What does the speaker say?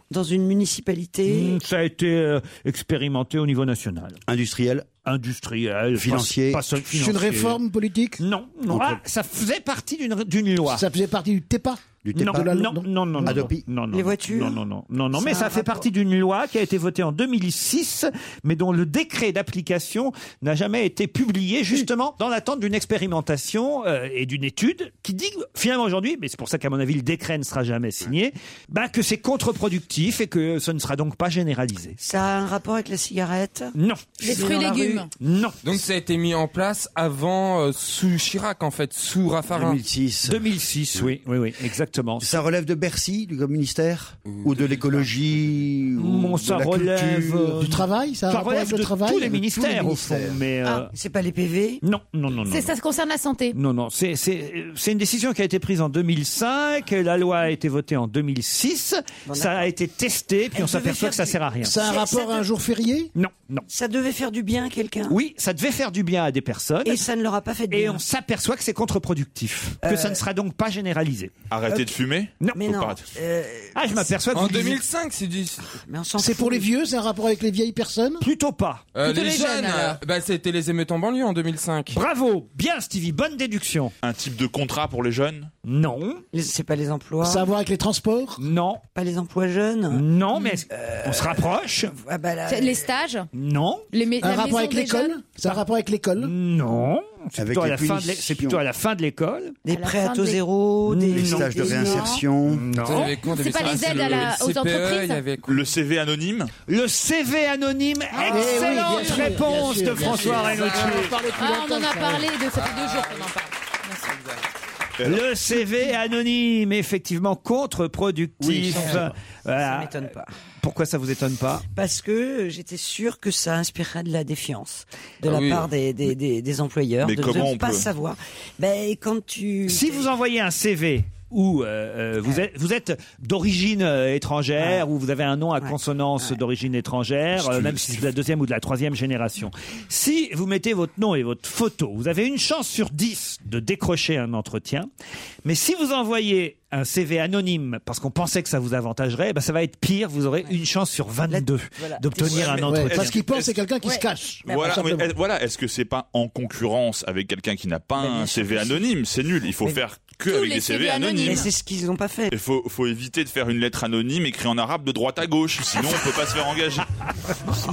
Dans une municipalité. Mm, Ça a été euh, expérimenté au niveau national. Industriel Industriel, Financier. pas, pas seul C'est financier. une réforme politique Non, non. Ah, ça faisait partie d'une d'une loi. Ça faisait partie du TEPA du Non, TEPA, de la- non, non, non, non, non, Adopi. non, non, Les non, voitures. Non, non, non, non, non, Ça mais a ça un fait rapport. partie d'une loi qui a été votée en 2006, mais dont le décret d'application n'a jamais été publié, justement dans l'attente d'une expérimentation euh, et d'une étude qui dit finalement aujourd'hui, mais c'est pour ça qu'à mon avis le décret ne sera jamais signé, bah, que c'est contre-productif et que ce ne sera donc pas généralisé. Ça a un rapport avec la cigarette Non, Les fruits et dans la légumes. non. Donc ça a été mis en place avant, euh, sous Chirac en fait, sous Raffarin. 2006. 2006, oui, oui, oui, exactement. Ça relève de Bercy, du ministère Ou de l'écologie Bon, ou ça de la relève culture euh, Du travail, ça a un ça rapport relève avec de le travail tous les De ministères, au fond, ministères. mais euh, Ah, c'est pas les PV non, non, non, non. C'est non. ça concerne la santé. Non, non, c'est c'est- euh, c'est une décision qui a été prise en 2005, la loi a été votée en 2006, ça a été testé, puis Elle on devait s'aperçoit que ça faire sert à rien. Ça a un C'est- rapport à un c'est- jour férié Non, non. Ça devait faire du bien à quelqu'un. Oui, ça devait faire du bien à des personnes, Et et, ça ne leur a pas fait de bien. on s'aperçoit que c'est contre-productif, que Euh, ça ne sera donc pas généralisé. Arrêter de fumer Non. Mais Faut non. pas arrêter. euh, Ah, je m'aperçois que En vous lisez- 2005, c'est du... mais on s'en C'est fout. pour les vieux, c'est un rapport avec les vieilles personnes Plutôt pas. Euh, Plutôt les, les jeunes, jeunes, alors. bah, c'était les émeutes en banlieue en 2005. Bravo, bien Stevie, bonne déduction. Un type de contrat pour les jeunes Non, Les- C'est pas les emplois. Ça a à voir avec les transports non, Pas les emplois jeunes. Euh, non, mais on se rapproche. Ah bah là, C'est- Les stages, Non, les mé- Un la rapport maison avec des l'école jeunes. C'est un rapport avec l'école non, c'est Avec plutôt, à les la fin de l'é- punitions. c'est plutôt à la fin de l'école. des À la prêts à fin taux des- zéro, des, Les stages de des- réinsertion Attends, il y Non. avait quoi, on C'est devait pas faire- les ah, c'est aides le- à la- le aux CPE, entreprises Il y avait quoi Le CV anonyme Le CV anonyme, excellente Eh oui, bien sûr, bien réponse sûr, de bien sûr. François Renucci. On en a parlé depuis Ah, on en longtemps, a ça. parlé, de, ça fait deux jours qu'on en parle. Bien sûr. Le CV anonyme, effectivement Oui, contre-productif. ça, Voilà. ça m'étonne pas. Pourquoi ça vous étonne pas Parce que j'étais sûre que ça inspirerait de la défiance de Ah la oui. part des, des, des, des employeurs, Mais de comment de on ne pas peut savoir. Ben, quand tu... Si vous envoyez un CV où euh, euh, vous êtes, vous êtes d'origine euh, étrangère, ou vous avez un nom à consonance d'origine étrangère, euh, même si c'est de la deuxième ou de la troisième génération. Si vous mettez votre nom et votre photo, vous avez une chance sur dix de décrocher un entretien. Mais si vous envoyez un CV anonyme parce qu'on pensait que ça vous avantagerait, ben ça va être pire. Vous aurez une chance sur 22 Voilà. d'obtenir un Ouais, entretien. Parce qu'il pense que c'est quelqu'un qui se cache. Voilà, Simplement. mais est- voilà. Est-ce que c'est pas en concurrence avec quelqu'un qui n'a pas un CV anonyme C'est nul. Il faut faire que avec des CV, anonymes. Mais c'est ce qu'ils n'ont pas fait. Il faut, faut éviter de faire une lettre anonyme écrite en arabe de droite à gauche, sinon on peut pas se faire engager.